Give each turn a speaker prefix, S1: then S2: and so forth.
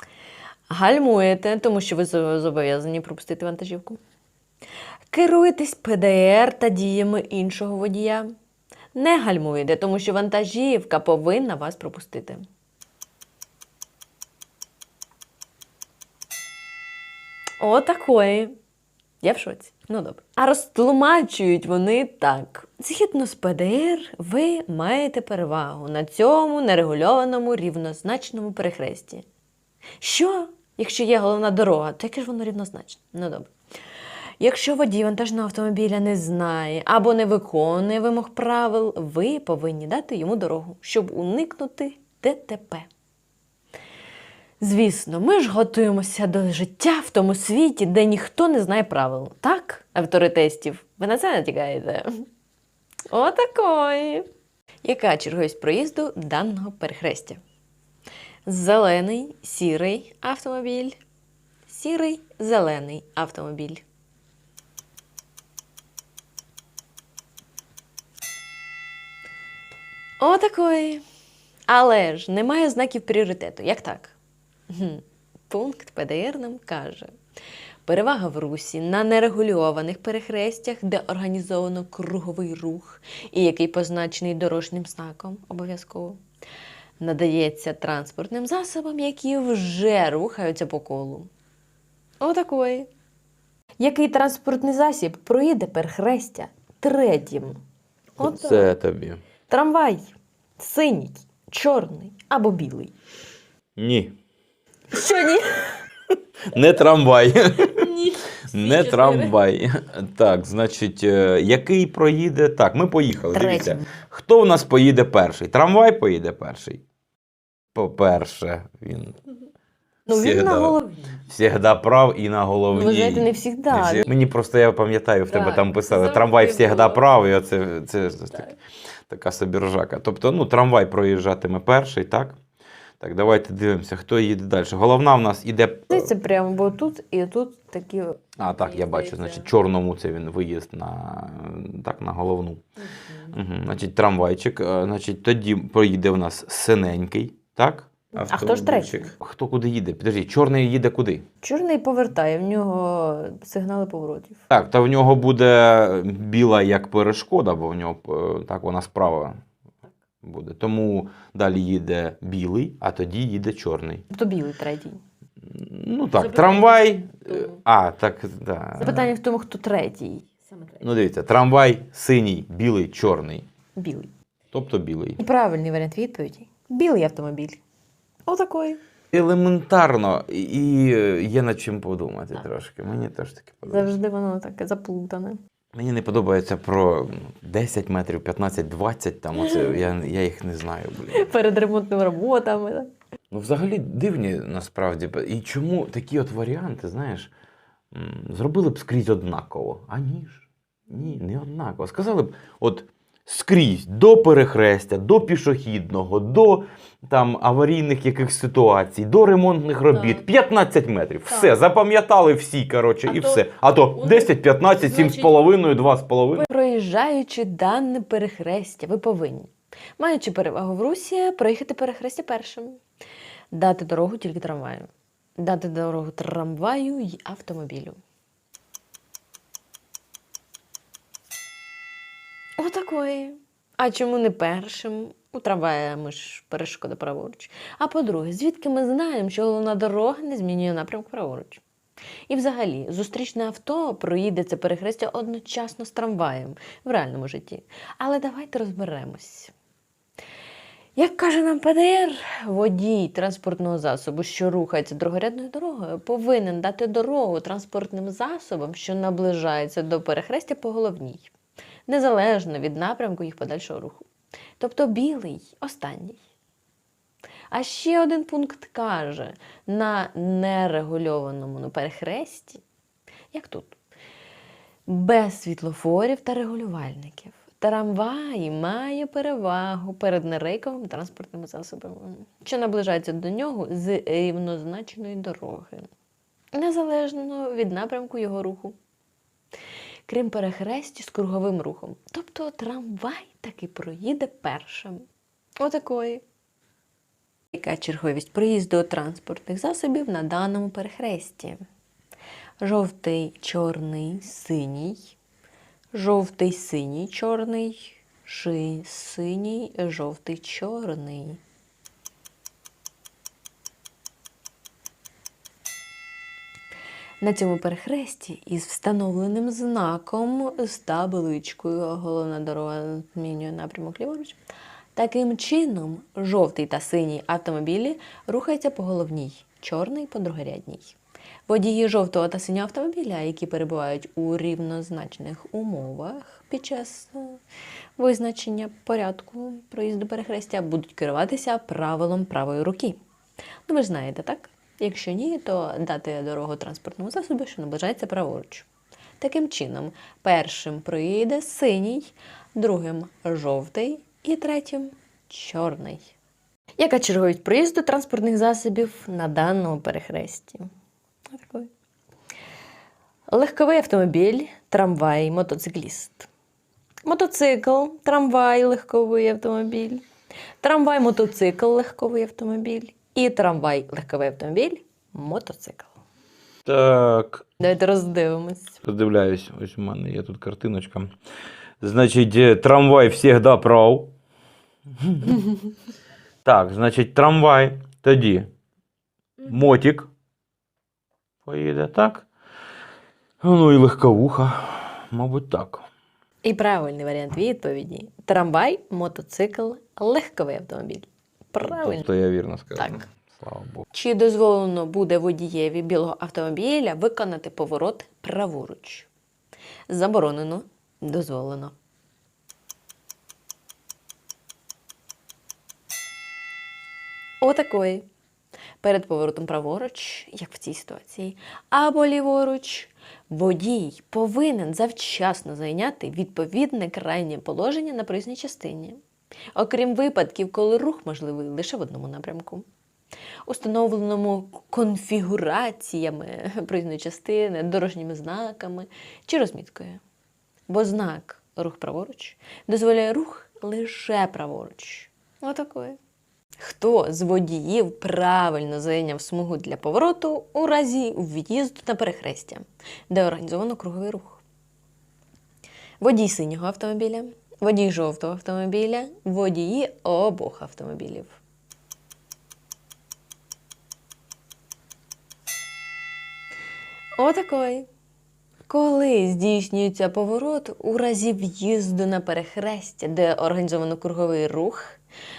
S1: Гальмуєте, тому що ви зобов'язані пропустити вантажівку. Керуєтесь ПДР та діями іншого водія. Не гальмуєте, тому що вантажівка повинна вас пропустити. Отакої. Я в шоці. Ну добре. А розтлумачують вони так: згідно з ПДР, ви маєте перевагу на цьому нерегульованому рівнозначному перехресті. Що, якщо є головна дорога, то яке ж воно рівнозначне? Ну добре. Якщо водій вантажного автомобіля не знає або не виконує вимог правил, ви повинні дати йому дорогу, щоб уникнути ДТП. Звісно, ми ж готуємося до життя в тому світі, де ніхто не знає правил. Так, авторитестів? Ви на це натякаєте? Отакої. Яка черговість проїзду даного перехрестя? Зелений, сірий автомобіль. Сірий, зелений автомобіль. Отакої. Але ж немає знаків пріоритету. Як так? Пункт ПДР нам каже: перевага в русі на нерегульованих перехрестях, де організовано круговий рух, і який позначений дорожнім знаком обов'язково, надається транспортним засобам, які вже рухаються по колу. Отакої. Який транспортний засіб проїде перехрестя третім? От так.
S2: Тобі.
S1: Трамвай синій, чорний або білий.
S2: Ні.
S1: Що ні?
S2: Не трамвай.
S1: Ні.
S2: Не трамвай. Так, значить, е, який проїде? Так, ми поїхали. Дивіться. Хто в нас поїде перший? Трамвай поїде перший. По-перше, він
S1: Ну він на голові.
S2: завжди прав і на головній.
S1: Ви знаєте, не.
S2: Не всі- Мені просто я пам'ятаю, в тебе
S1: Так,
S2: там писали трамвай
S1: було.
S2: прав, і оце це, це так, така собі ржака. Тобто, ну, трамвай проїжджатиме перший, так? Так, давайте дивимося, хто їде далі. Головна в нас іде.
S1: Це прямо, бо тут і тут такі.
S2: А, так, я бачу, значить, чорному це він виїзд на, так, на головну. Угу. Значить, трамвайчик. е, Значить, тоді поїде в нас синенький, так?
S1: А хто ж третій?
S2: Хто куди їде? Підожди, чорний їде куди?
S1: Чорний повертає, в нього сигнали поворотів.
S2: Так, та в нього буде біла як перешкода, бо в нього е, так вона справа буде. Тому далі їде білий, а тоді їде чорний.
S1: Тобто білий третій.
S2: Ну так,
S1: Запитання
S2: трамвай. А, так, да.
S1: Запитання в тому, хто третій. Саме третій.
S2: Ну дивіться, трамвай синій, білий, чорний.
S1: Білий.
S2: Тобто білий.
S1: І правильний варіант відповіді. Білий автомобіль. Отакої.
S2: Елементарно і е, є над чим подумати
S1: Так.
S2: трошки. Мені теж таке подобається.
S1: Завжди воно таке заплутане.
S2: Мені не подобається про ну, 10 метрів, 15, 20, там оце, я, я їх не знаю, блін.
S1: Перед ремонтними роботами.
S2: Ну, взагалі дивні насправді. І чому такі от варіанти, знаєш, зробили б скрізь однаково. А ні ж. Ні, не однаково. Сказали б, от скрізь до перехрестя, до пішохідного, до там аварійних якихось ситуацій, до ремонтних робіт.
S1: Так.
S2: 15 метрів.
S1: Так.
S2: Все, запам'ятали всі, коротше,
S1: А
S2: і
S1: то
S2: все. А то
S1: у-
S2: 10, 15,
S1: значить-
S2: 7,5, 2,5.
S1: Проїжджаючи дане перехрестя, ви повинні, маючи перевагу в русі, проїхати перехрестя першим, дати дорогу тільки трамваю, дати дорогу трамваю й автомобілю. Отакої. А чому не першим? У трамвая ми ж перешкода праворуч. А по-друге, звідки ми знаємо, що головна дорога не змінює напрямок праворуч? І взагалі, зустрічне авто проїде це перехрестя одночасно з трамваєм в реальному житті. Але давайте розберемось. Як каже нам ПДР, водій транспортного засобу, що рухається другорядною дорогою, повинен дати дорогу транспортним засобам, що наближаються до перехрестя по головній, незалежно від напрямку їх подальшого руху. Тобто білий останній. А ще один пункт каже: на нерегульованому ну, перехресті, як тут, без світлофорів та регулювальників. Трамвай має перевагу перед нерейковими транспортними засобами, що наближаються до нього з рівнозначної дороги, незалежно від напрямку його руху. Крім перехресті з круговим рухом. Тобто трамвай таки проїде першим. Отакої. Яка черговість проїзду транспортних засобів на даному перехресті? Жовтий, чорний, синій. Жовтий, синій, чорний. Ши, синій, жовтий, чорний. На цьому перехресті із встановленим знаком з табличкою головна дорога змінює напрямок ліворуч. Таким чином, жовтий та синій автомобілі рухаються по головній, чорний по другорядній. Водії жовтого та синього автомобіля, які перебувають у рівнозначних умовах під час е, визначення порядку проїзду перехрестя, будуть керуватися правилом правої руки. Ну, ви ж знаєте, так? Якщо ні, то дати дорогу транспортному засобу, що наближається праворуч. Таким чином, першим проїде синій, другим жовтий і третім чорний. Яка черговість проїзду транспортних засобів на даному перехресті? Легковий автомобіль, трамвай, мотоцикліст. Мотоцикл, трамвай, легковий автомобіль. Трамвай, мотоцикл, легковий автомобіль. І трамвай, легковий автомобіль, мотоцикл.
S2: Так,
S1: Давайте роздивимось.
S2: роздивляюсь, ось у мене є тут картиночка. Значить, е, трамвай завжди прав. Так, значить, трамвай тоді. Мотик. Поїде, так? Ну і легковуха. Мабуть, так.
S1: І правильний варіант відповіді: трамвай, мотоцикл, легковий автомобіль. Правильно.
S2: Тобто я вірно сказав.
S1: Так.
S2: Слава Богу.
S1: Чи дозволено буде водієві білого автомобіля виконати поворот праворуч? Заборонено, дозволено. Отакої. Перед поворотом праворуч, як в цій ситуації, або ліворуч, водій повинен завчасно зайняти відповідне крайнє положення на проїзній частині, окрім випадків, коли рух можливий лише в одному напрямку установленому конфігураціями проїзної частини, дорожніми знаками чи розміткою. Бо знак рух праворуч дозволяє рух лише праворуч. Отакої. Хто з водіїв правильно зайняв смугу для повороту у разі в'їзду на перехрестя, де організовано круговий рух? Водій синього автомобіля, водій жовтого автомобіля, водії обох автомобілів. Отакої. Коли здійснюється поворот у разі в'їзду на перехрестя, де організовано круговий рух,